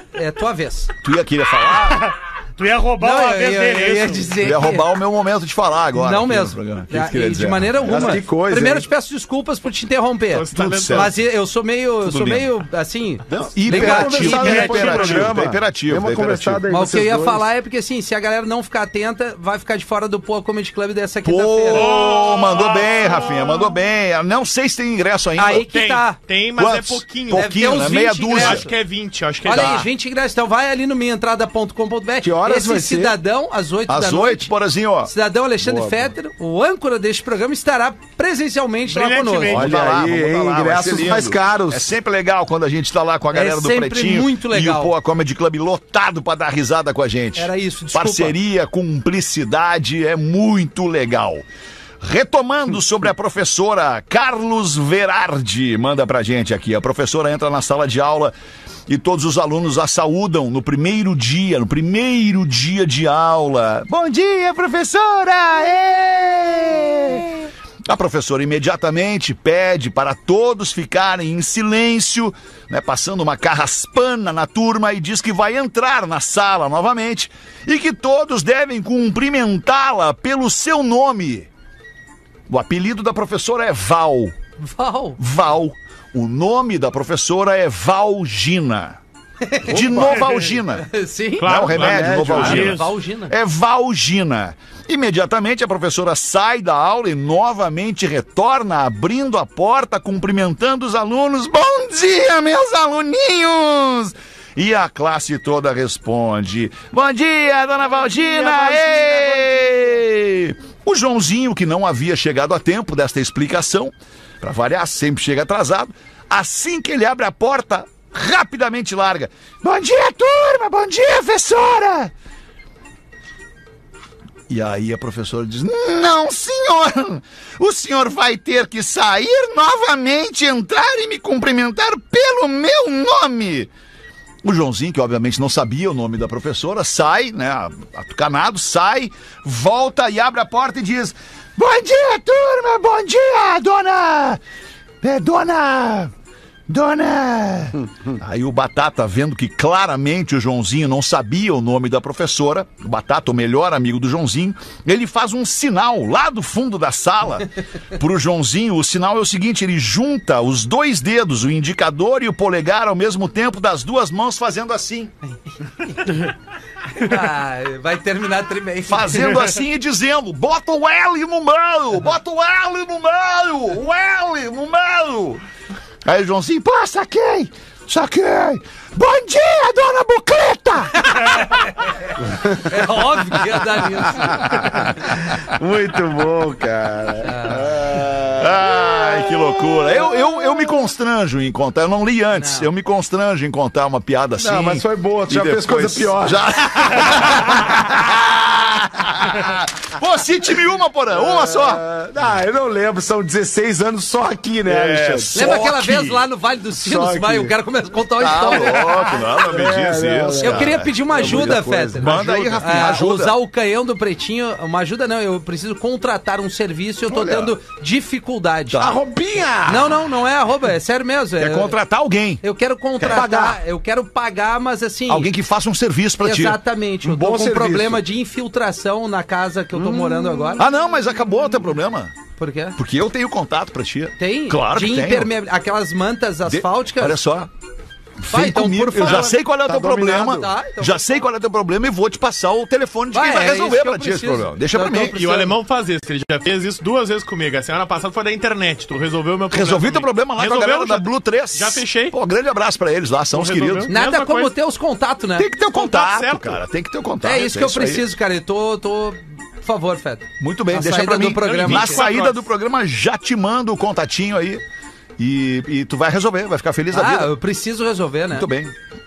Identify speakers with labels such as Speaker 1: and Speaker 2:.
Speaker 1: é tua vez.
Speaker 2: Tu ia querer
Speaker 1: Ah,
Speaker 2: falar?
Speaker 3: Tu ia roubar uma vez dele, é
Speaker 1: ia
Speaker 3: isso?
Speaker 2: Tu
Speaker 1: dizer.
Speaker 2: ia roubar o meu momento de falar agora.
Speaker 1: Não
Speaker 2: aqui no
Speaker 1: mesmo.
Speaker 2: programa.
Speaker 1: Ah, e de maneira alguma.
Speaker 4: que coisa,
Speaker 1: Primeiro,
Speaker 4: hein?
Speaker 1: te peço desculpas por te interromper.
Speaker 5: Você tá lendo-
Speaker 2: certo.
Speaker 1: Mas eu sou meio, eu sou
Speaker 2: lindo.
Speaker 1: meio assim.
Speaker 2: Hiperativo,
Speaker 4: Conversada
Speaker 2: tá
Speaker 4: depois do
Speaker 2: hiperativo,
Speaker 4: programa.
Speaker 2: tá hiperativo.
Speaker 4: Dê uma
Speaker 2: tá hiperativo.
Speaker 4: conversada aí
Speaker 1: Mas o que eu
Speaker 4: vocês
Speaker 1: ia
Speaker 4: dois.
Speaker 1: falar é porque assim, se a galera não ficar atenta, vai ficar de fora do Poa Comedy Club dessa quinta-feira.
Speaker 2: Pô, mandou bem, Rafinha, mandou bem. Não sei se tem ingresso ainda.
Speaker 1: Aí que
Speaker 5: Tem,
Speaker 1: tá.
Speaker 5: tem, mas
Speaker 2: Quantos?
Speaker 5: é pouquinho.
Speaker 1: Deve ter
Speaker 2: Pouquinho,
Speaker 1: uns
Speaker 2: né? Meia
Speaker 1: 20
Speaker 2: dúzia.
Speaker 1: ingressos.
Speaker 5: Acho que é 20, acho que é
Speaker 1: Olha aí,
Speaker 5: dá.
Speaker 1: 20 ingressos. Então vai ali no minhaentrada.com.br.
Speaker 4: Que horas
Speaker 1: Esse
Speaker 4: vai ser?
Speaker 1: cidadão, às 8
Speaker 2: Às
Speaker 1: da noite.
Speaker 2: oito, porazinho, ó.
Speaker 1: Cidadão Alexandre
Speaker 4: Boa,
Speaker 1: Fetter, o âncora deste programa, estará presencialmente lá conosco.
Speaker 3: Brilhantemente.
Speaker 4: Olha aí,
Speaker 2: vamos
Speaker 4: hein,
Speaker 2: vai
Speaker 4: ingressos
Speaker 2: ser lindo.
Speaker 4: mais caros.
Speaker 2: É sempre legal quando a gente tá lá com a galera do
Speaker 1: É sempre
Speaker 2: Pretinho.
Speaker 1: muito legal.
Speaker 2: E o Poa Comedy Club lotado pra dar risada com a gente.
Speaker 1: Era isso, desculpa.
Speaker 2: Parceria, cumplicidade, é muito legal. Retomando sobre a professora Carlos Verardi, manda pra gente aqui. A professora entra na sala de aula e todos os alunos a saúdam no primeiro dia, no primeiro dia de aula. Bom dia, professora! Ê! A professora imediatamente pede para todos ficarem em silêncio, né, passando uma carraspana na turma e diz que vai entrar na sala novamente e que todos devem cumprimentá-la pelo seu nome. O apelido da professora é Val.
Speaker 1: Val.
Speaker 2: Val. O nome da professora é Valgina. De Novalgina.
Speaker 1: Sim.
Speaker 2: Não é o
Speaker 5: Claro,
Speaker 2: remédio,
Speaker 4: remédio,
Speaker 2: Novalgina.
Speaker 3: claro.
Speaker 1: Valgina.
Speaker 2: É Valgina. Imediatamente a professora sai da aula e novamente retorna, abrindo a porta, cumprimentando os alunos. Bom dia, meus aluninhos! E a classe toda responde: Bom dia, dona Valgina! Ei! O Joãozinho, que não havia chegado a tempo desta explicação, para variar, sempre chega atrasado, assim que ele abre a porta, rapidamente larga: Bom dia, turma! Bom dia, professora! E aí a professora diz: Não, senhor! O senhor vai ter que sair novamente, entrar e me cumprimentar pelo meu nome! O Joãozinho, que obviamente não sabia o nome da professora, sai, né? Atucanado, sai, volta e abre a porta e diz: Bom dia, turma! Bom dia, dona! É, dona! Dona! Aí o Batata, vendo que claramente o Joãozinho não sabia o nome da professora, o Batata, o melhor amigo do Joãozinho, ele faz um sinal lá do fundo da sala pro Joãozinho. O sinal é o seguinte: ele junta os dois dedos, o indicador e o polegar, ao mesmo tempo, das duas mãos, fazendo assim.
Speaker 1: Ah, vai terminar trimestre.
Speaker 2: Fazendo assim e dizendo: bota o L no meio! Bota o L no meio! O L no meio! Aí o Joãozinho, pô, saquei! Saquei! Bom dia, dona Bucleta!
Speaker 1: É óbvio que ia dar nisso.
Speaker 4: Muito bom, cara.
Speaker 2: Ai, que loucura! Eu, eu, eu me constranjo em contar, eu não li antes, eu me constranjo em contar uma piada assim.
Speaker 4: Não, mas foi boa, tu
Speaker 2: e
Speaker 4: já
Speaker 2: depois-
Speaker 4: fez coisa pior.
Speaker 2: Já... Pô, cite-me uma, porã. Uma só.
Speaker 4: Ah, eu não lembro, são 16 anos só aqui, né, Alexandre?
Speaker 2: só
Speaker 1: Lembra aquela
Speaker 2: que-
Speaker 1: vez lá no Vale dos Sinos,
Speaker 4: que-
Speaker 1: mas o cara começa a contar uma
Speaker 2: Tá
Speaker 1: história.
Speaker 2: louco, não, É, não me diz isso.
Speaker 1: Eu queria pedir
Speaker 4: É
Speaker 1: uma ajuda, Fetter.
Speaker 2: Manda aí, Rafinha,
Speaker 1: Ah,
Speaker 2: ajuda. É,
Speaker 1: Usar o canhão do Pretinho, uma ajuda não, eu preciso contratar um serviço e eu tô tendo dificuldade.
Speaker 2: Tá.
Speaker 4: Arrobinha!
Speaker 1: Não, não, não é arroba, é sério mesmo.
Speaker 2: É
Speaker 1: É,
Speaker 2: contratar alguém.
Speaker 1: Eu quero contratar, eu quero pagar, mas assim...
Speaker 2: Alguém que faça um serviço pra ti.
Speaker 1: Exatamente, eu
Speaker 4: Um
Speaker 1: tô
Speaker 4: bom
Speaker 1: com um
Speaker 4: serviço.
Speaker 1: problema de infiltração na casa que eu tô morando agora.
Speaker 2: Ah, não, mas acabou o teu problema.
Speaker 1: Por quê?
Speaker 2: Porque eu tenho contato pra ti.
Speaker 1: Tem?
Speaker 2: Claro
Speaker 1: de
Speaker 2: que tenho.
Speaker 1: impermeabil- Aquelas mantas
Speaker 2: De-
Speaker 1: asfálticas.
Speaker 2: Olha só.
Speaker 1: Vai,
Speaker 2: Vem
Speaker 1: então,
Speaker 2: comigo,
Speaker 1: por
Speaker 2: eu já
Speaker 1: favor.
Speaker 2: sei qual é o teu
Speaker 4: Tá dominado.
Speaker 2: problema.
Speaker 1: Tá, então,
Speaker 2: já
Speaker 1: por
Speaker 2: sei qual é o teu problema e vou te passar o telefone de quem
Speaker 1: Vai,
Speaker 2: vai
Speaker 1: é
Speaker 2: resolver
Speaker 1: isso que eu
Speaker 2: pra ti esse
Speaker 1: preciso.
Speaker 2: problema. Deixa
Speaker 1: Então,
Speaker 2: pra mim.
Speaker 1: então,
Speaker 5: E o alemão faz isso, que ele já fez isso duas vezes comigo. A semana passada foi da internet. Tu resolveu meu problema.
Speaker 2: Resolvi teu
Speaker 5: comigo.
Speaker 2: problema lá com a
Speaker 5: Resolveu,
Speaker 2: galera da
Speaker 5: já-
Speaker 2: Blue 3.
Speaker 5: Já fechei.
Speaker 2: Pô, grande abraço pra eles lá, são os
Speaker 5: Resolveu.
Speaker 2: queridos.
Speaker 1: Nada
Speaker 5: Mesma
Speaker 1: como
Speaker 5: coisa.
Speaker 1: ter os contatos, né?
Speaker 2: Tem que ter o
Speaker 5: Contato
Speaker 2: contato,
Speaker 5: certo.
Speaker 2: cara. Tem que ter o contato.
Speaker 1: É isso que eu
Speaker 2: aí.
Speaker 1: preciso, cara. Eu tô, tô. Por favor, Feto.
Speaker 2: Muito bem,
Speaker 1: Na
Speaker 2: deixa
Speaker 1: saída
Speaker 2: pra mim.
Speaker 1: do programa.
Speaker 2: Na
Speaker 1: Vinte e
Speaker 5: quatro
Speaker 2: saída
Speaker 5: horas.
Speaker 2: do programa, já te mando o contatinho aí. E, e tu vai resolver, vai ficar feliz da
Speaker 1: Ah,
Speaker 2: vida.
Speaker 1: eu preciso resolver, né?
Speaker 2: Muito bem.